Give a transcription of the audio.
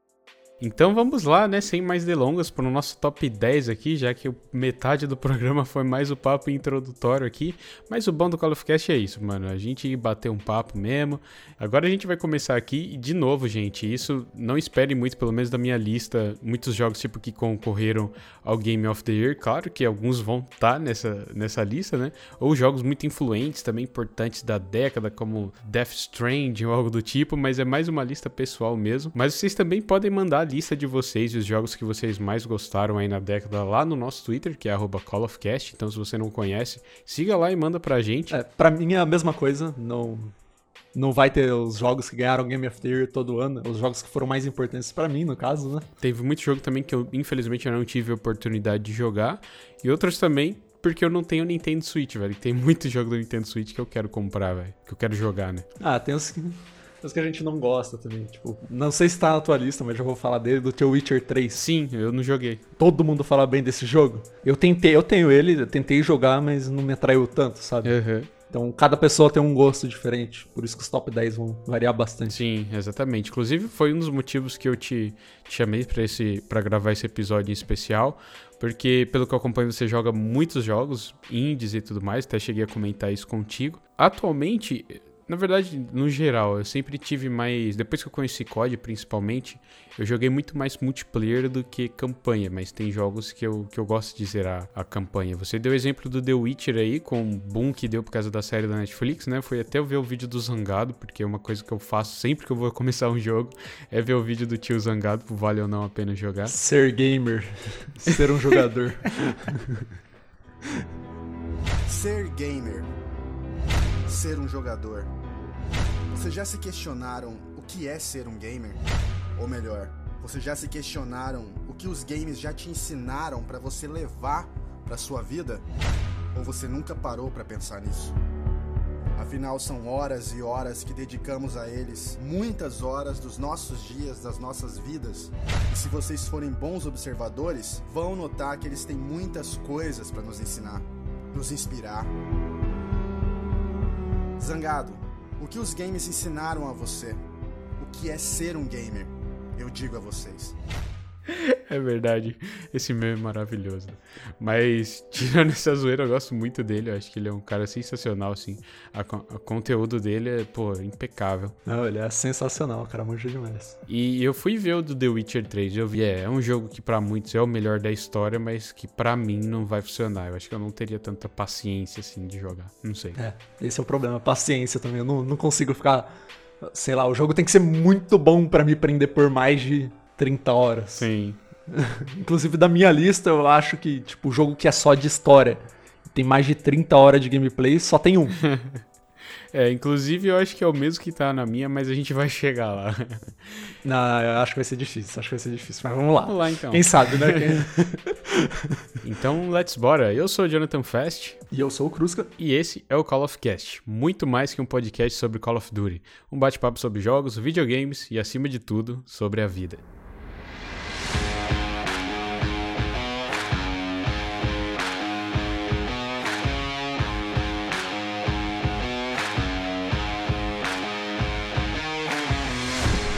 Então vamos lá, né, sem mais delongas, para o nosso top 10 aqui, já que metade do programa foi mais o papo introdutório aqui. Mas o bom do Call of Cast é isso, mano. A gente bater um papo mesmo. Agora a gente vai começar aqui e, de novo, gente, isso não espere muito, pelo menos da minha lista, muitos jogos tipo que concorreram ao Game of the Year. Claro que alguns vão estar tá nessa, nessa lista, né? Ou jogos muito influentes, também importantes da década, como Death Stranding ou algo do tipo, mas é mais uma lista pessoal mesmo. Mas vocês também podem mandar lista de vocês e os jogos que vocês mais gostaram aí na década lá no nosso Twitter, que é @callofcast. Então, se você não conhece, siga lá e manda pra gente. É, pra mim é a mesma coisa. Não, não vai ter os jogos que ganharam Game of the Year todo ano, os jogos que foram mais importantes para mim, no caso, né? Teve muito jogo também que eu, infelizmente, eu não tive a oportunidade de jogar, e outros também porque eu não tenho Nintendo Switch, velho. Tem muito jogo do Nintendo Switch que eu quero comprar, velho, que eu quero jogar, né? Ah, tem os que mas que a gente não gosta também. Tipo, não sei se tá na tua lista, mas já vou falar dele, do teu Witcher 3. Sim, eu não joguei. Todo mundo fala bem desse jogo. Eu tentei, eu tenho ele, eu tentei jogar, mas não me atraiu tanto, sabe? Uhum. Então, cada pessoa tem um gosto diferente, por isso que os top 10 vão variar bastante. Sim, exatamente. Inclusive, foi um dos motivos que eu te, te chamei para esse para gravar esse episódio em especial, porque pelo que eu acompanho, você joga muitos jogos, indies e tudo mais, até cheguei a comentar isso contigo. Atualmente, na verdade, no geral, eu sempre tive mais. Depois que eu conheci COD, principalmente, eu joguei muito mais multiplayer do que campanha, mas tem jogos que eu, que eu gosto de zerar a campanha. Você deu exemplo do The Witcher aí, com o boom que deu por causa da série da Netflix, né? Foi até eu ver o vídeo do Zangado, porque é uma coisa que eu faço sempre que eu vou começar um jogo, é ver o vídeo do tio Zangado, vale ou não a pena jogar. Ser gamer. Ser um jogador. Ser gamer ser um jogador. Vocês já se questionaram o que é ser um gamer? Ou melhor, vocês já se questionaram o que os games já te ensinaram para você levar para sua vida? Ou você nunca parou para pensar nisso? Afinal, são horas e horas que dedicamos a eles, muitas horas dos nossos dias, das nossas vidas. E se vocês forem bons observadores, vão notar que eles têm muitas coisas para nos ensinar, nos inspirar. Zangado, o que os games ensinaram a você? O que é ser um gamer? Eu digo a vocês. É verdade. Esse meme é maravilhoso. Mas, tirando essa zoeira, eu gosto muito dele. Eu acho que ele é um cara sensacional, assim. O conteúdo dele é, pô, impecável. Não, ele é sensacional, cara, muito demais. E eu fui ver o do The Witcher 3. Eu vi, é, é um jogo que para muitos é o melhor da história, mas que para mim não vai funcionar. Eu acho que eu não teria tanta paciência, assim, de jogar. Não sei. É, esse é o problema. Paciência também. Eu não, não consigo ficar. Sei lá, o jogo tem que ser muito bom para me prender por mais de 30 horas. Sim. Inclusive, da minha lista, eu acho que, tipo, o jogo que é só de história, tem mais de 30 horas de gameplay, só tem um. é, inclusive eu acho que é o mesmo que tá na minha, mas a gente vai chegar lá. Não, eu acho que vai ser difícil, acho que vai ser difícil, mas vamos lá. Vamos lá então. Quem sabe, né? então, let's bora. Eu sou o Jonathan Fest. E eu sou o Cruzca. E esse é o Call of Cast, muito mais que um podcast sobre Call of Duty. Um bate-papo sobre jogos, videogames e, acima de tudo, sobre a vida.